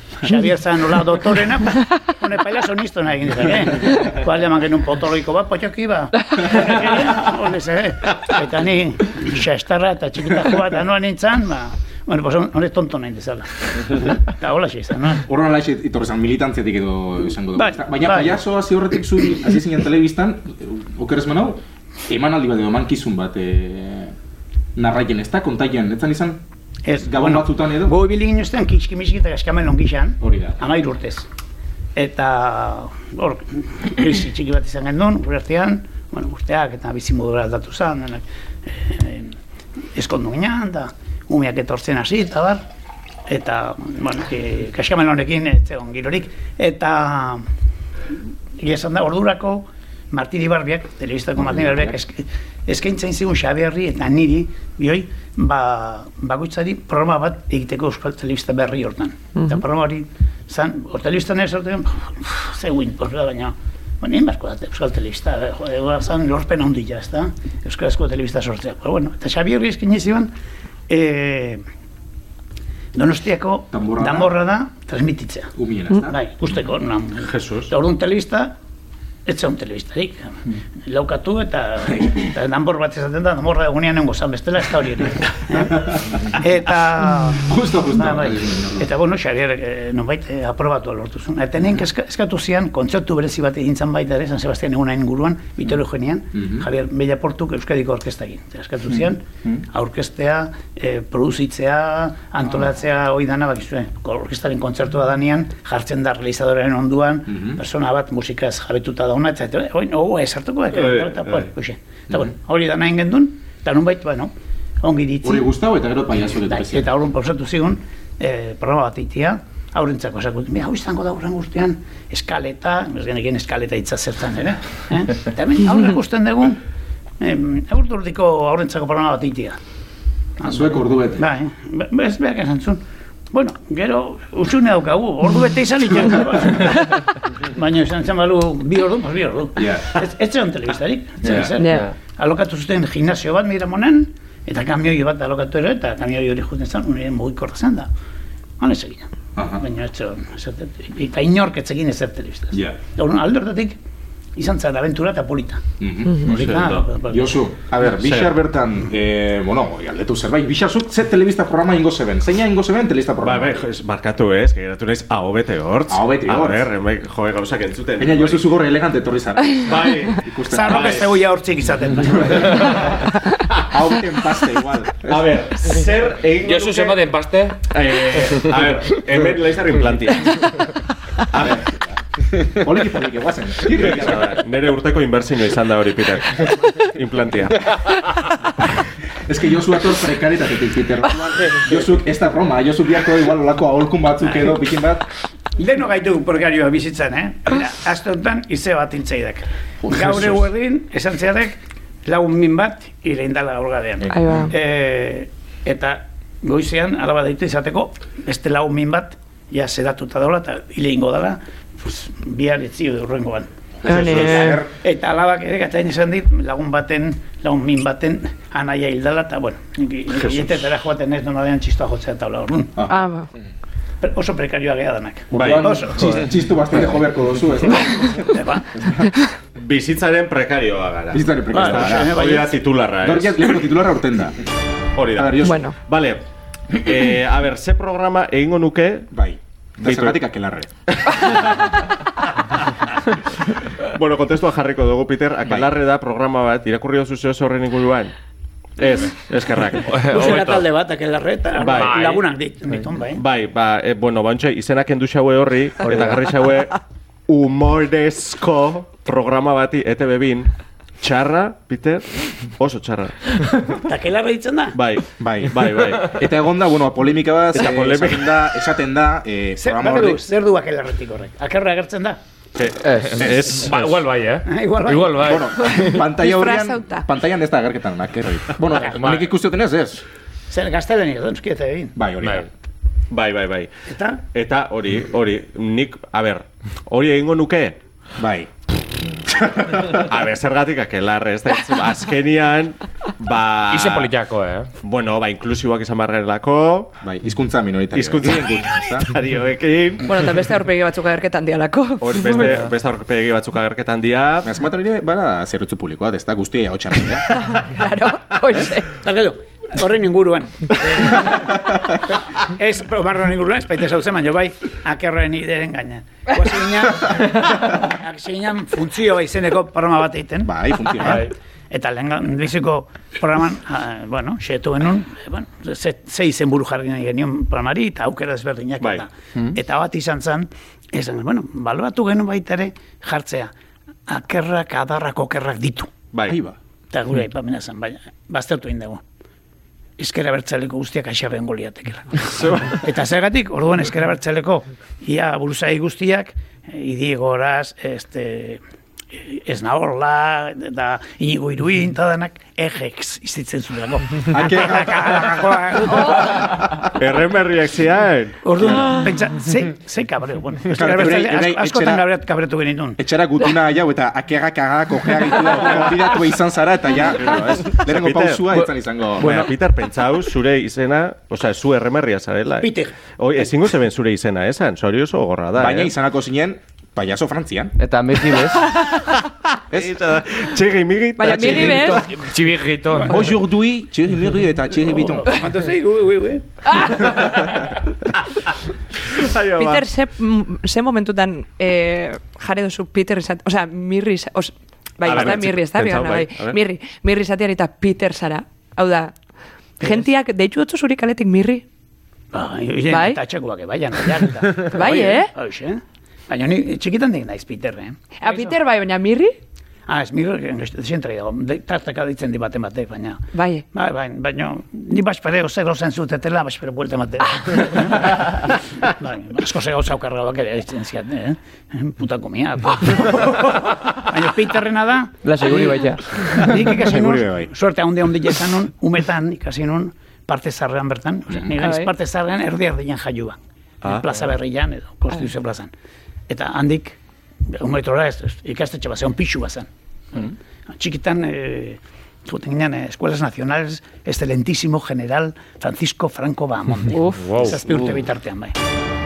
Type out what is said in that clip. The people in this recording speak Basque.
Xavier zan nola doktorena, hone paila sonisto nahi egin eh? lezake. Kual jaman genuen potologiko bat, potxoki ba. Hone ze, eta ni xastarra eta txikita joa eta noa nintzen, ba, bueno, pues, hone tonto nahi dezala. Eta hola xe izan, no? Horren ala etorri zan militantziatik edo izango dugu. Bai, ezta? Baina bai. pailazo hasi horretik zu hasi zinen telebistan, okeres manau, emanaldi bat edo emankizun bat eh, narraien ez da, kontaien, etzan izan? Ez, Gabon batzutan edo? Goi biligin ustean, kitxki-miski eta kaskamen ongixan. Hori da. Amair urtez. Eta hor, krisi txiki bat izan gendun, gure artean, bueno, urteak eta bizimodura aldatu zan, denak, eh, eskondu ginean, da, umeak etortzen hasi, eta bar, eta, bueno, e, kaskamen honekin ez zegoen girorik, eta egia esan da, ordurako, Martini Barbiak, telebistako Martini Barbiak, esk- eskaintzen zigun Xabierri eta niri, bioi, ba, bakoitzari programa bat egiteko Euskal Telebista berri hortan. Eta programa hori, zan, hor telebistan ez horten, zegoen, horrela baina, Bueno, egin beharko da, Euskal Telebista, eh, jo, egoa zan lorpen handia, ez da, Euskarazko Telebista sortzea. Pero bueno, eta Xabierri eskaini zion, eh, Donostiako Danborrada. damorra da transmititzea. Umien, ez da? Bai, ikusteko, non. Jesus. Eta orduan telebista, ez zeon telebistarik. Laukatu eta, eta danbor bat esaten da, danborra egunean nengo zan bestela, ez da hori ere. eta... Justo, justo. Ba, bai. Eta, bueno, xarier, eh, nonbait, eh, aprobatu lortu zuen. Eta nien keska- eskatu zian, kontzertu berezi bat egin zan baita ere, San Sebastian eguna inguruan, Vittorio Eugenian, Javier Bellaportuk Euskadiko orkesta egin. Eta eskatu zian, aurkestea, eh, produzitzea, Ah. antolatzea, hoi dana, bakizue, orkestaren kontzertua danean, jartzen da realizadoren onduan, persona bat musikaz jabetuta dauna, eta, eta, oin, oh, esartuko, eta, Eh, Oi, eta, eta, oi. bueno, hoxe. Eta, bueno, hori dana egin duen, eta nonbait, bueno, ongi ditzi. Hori guztau eta gero paiazo Bai, eta horren pausatu zigun, eh, programa bat itia, aurrentzako esakut, mira, hau izango da aurren urtean, eskaleta, ez genekien eskaleta hitza zertan, ere? Eh? Eta hemen aurren ikusten dugu, em, aurturdiko aurrentzako programa bat itia. Ah, Zuek ordu bete. Bai, be- bez behar esan zuen. Bueno, gero, usune daukagu, ordu bete izan ditu. Baina esan zen balu, bi ordu, pues bi ordu. Ja. Ez, ez zegoen telebistarik, ez zegoen Ja. ezer. Ja. Alokatu zuten gimnasio bat Miramonen, eta kamioi bat alokatu ere, eta kamioi hori juten zen, nire mugikorra zen da. Han ez egin. Aha. Baina ez zegoen, ezer tele- eta inork ez egin ezer telebistaz. Ja. Eta orduan, alde hortatik, izan zen aventura eta polita. Mhm. Polita, ba- Josu, a ber, Bixar bertan, eh, bueno, galdetu zerbait, Bixar zuk ze telebista programa ingo zeben, zeina ingo zeben telebista Ba, programa. bai, jo, ez, markatu ez, que geratu naiz aho bete hortz. Aho bete hortz. A ber, hemen, bai, jo, eh, gauzak entzuten. Baina Josu zugor elegante etorri zara. Bai, Ikusten. Zarrok ez dugu ja hortzik izaten. Hau beten pasta igual. a ber, zer egin Josu zenbaten paste? Eh, a ber, hemen laizarrin plantia. A ber, poliki poliki guazen. Nere urteko inbertsinoa izan da hori, Peter. Implantia. Ez que Josu ator prekaritatetik, Peter. Bai. Josuk ez da Roma, Josu biharko igual olako aholkun batzuk edo pikin bat. Leno gaitu porgarioa bizitzan, eh? Mira, Aste honetan ize bat intzaidak. Gaur eguerdin, esan zeharek, lagun min bat, ire indala gaur gadean. Ahí va. Eh, eta goizean, alaba deitu izateko, beste lagun min bat, ja sedatuta daula, eta hile ingo dala, pues, bihar etzio urrengo ban. Hone. Eta alabak ere gatain izan dit, lagun baten, lagun min baten, anaia hildala, eta bueno, jetetara joaten ez nonadean txistoa jotzea taula horren. Ah, ba. Oso prekarioa geha danak. Bai, Orduan, oso. txis- Txistu bastante jo beharko dozu, ez da? Eba. Bizitzaren prekarioa gara. Bizitzaren prekarioa Ba, gara. Hori da titularra, Dorkiak ez? lehenko titularra urten da. Hori A da. ber, Josu. Bueno. Vale, eh, a ber, ze programa egingo nuke Bai. Eta Bitu. zergatik akelarre. Bueno, kontestua jarriko dugu, Peter, Bai. akelarre da programa bat, irakurri dozu zeo horren inguruan. Ez, eskerrak. Luzera talde bat, aquel arreta, Bai. lagunak dit, ditun, bai. Bai, ba, e, bueno, bantxe, izena kendu xaue horri, eta garri xaue humorezko programa bati ETV bin. Txarra, Peter, oso txarra. Eta aquel arretzen da? Bai, Bai. bai, bai. Eta egon da, bueno, polemika bat, Eta eh, polemika. esaten da, esaten da, eh, Zer, programa zer du, horrek. zer du aquel arretik horrek? Akerra agertzen da? Eh, Ez, Ba, igual bai, eh? Ah, igual bai. Igual bai. Bueno, pantalla horrean, Disfrazauta. pantailan ez da agerketan onak, erroi. Bueno, Bai. nik ikusten ez, ez. Zer, gaztelen egin, eta egin. Bai, hori. bai. da. Bai, bai, bai. Eta? Eta hori, hori, nik, a ber, hori egingo nuke? Bai. A ber, zergatik akelarre, ez da, azkenian, ah. ba... Ize politiako, eh? Bueno, ba, inklusiboak izan barrelako, Bai, hizkuntza minoritaria. izkuntzien gutaritarioekin, Bueno, eta beste aurpegi batzuk agerketan dialako. hor beste, Bai. beste aurpegi batzuk agerketan dira, Azmat hori ere, bada zerrutzu publikoa, ez da guztia hau txarra. Claro, hoxe. Eta gero, horren inguruan. ez, barroan inguruan, ez baita zauzen, baina bai, akerren ideren gainean. Guazi ginen, hasi ginen funtzio izeneko programa bat egiten. Bai, funtziona. Bai. Eta lehen biziko programan, ah, bueno, xetuen nun, eh, bueno, ze, ze izen buru jarri nahi genion programari, eta aukera ezberdinak Bai. eta. Eta bat izan zen, esan, bueno, baloratu genuen baita ere jartzea, akerrak, adarrak, okerrak ditu. bai, Ahí va. Eta gure aipamena zen, baina, baztertu egin dugu. Ezkera bertzaleko guztiak aixabean goliatekela. ba- Eta zergatik, orduan ezkera bertzaleko, ia buruzai guztiak, eh, idi goraz, este, eh, ez nahorla, eta inigo iruin, eta danak, ejex izitzen zuelako. erremerriak zian, Orduan, pentsa, ze, ze kabreo, bueno, ezkera Claro, eurei- bertzale, eurei ask- askotan etxera- kabreat- kabretu genitun. Etxera gutuna hau eta akerrak agak ojeak ditu konbidatu izan zara eta ja, lehenengo Peter. pausua izan izango. Bueno, Peter, pentsau, zure izena, osea, zu erremerria zarela. eh? Peter. Oi, ezingo zeben zure izena, esan, zorioso gorra da, baina eh? izanako zinen Paiaso Frantzian. Eta Messi bez. Txegi, migi, Baina, miri bez, Txibirrito. Aujourd'hui, Thierry Murray eta Thierry Biton. Entonces, ui, ui, ui. Peter ze, mm, ze momentutan eh, jarri duzu Peter izat, osea, mirri, iza- os, bai, A ez ber, da, mirri, ez da, pentsau, bigarrena, bai, a bai, ber. mirri, mirri izatean eta Peter zara, hau da, jentiak, deitu dutzu zuri kaletik mirri, Ba, ire, Bai. Eta txekoak, baian, baian. Bai, eh? Hoxe. Baina ni txikitan dik naiz Peter, eh? a Peter bai, baina mirri, Ah, ez mirro, zentra dago, de- tartaka ditzen di baten batek, baina. bai, Bai, bai, baina, ni baspere zero zen zutetela, baspere buelta matea. bai, asko ze gauza okarra ere ditzen ziat, eh? Puta komia. baina Peterrena da, La seguri baita. nik ikasi nun, Segure bai. suerte handi handi jezan nun, umetan ikasi nun, parte zarrean bertan, osea, nire Bai. Ah. naiz parte zarrean erdi erdian jaiua. plaza berrian edo, konstituzio plazan. Eta handik, un metrora ez, ez, ikastetxe bat, zeon pixu bat zen. Mm. Txikitan, eh, zuten ginen, eh, escuelas nacionales, excelentísimo general Francisco Franco Bahamonde. Uf. Zazpi urte bitartean, bai.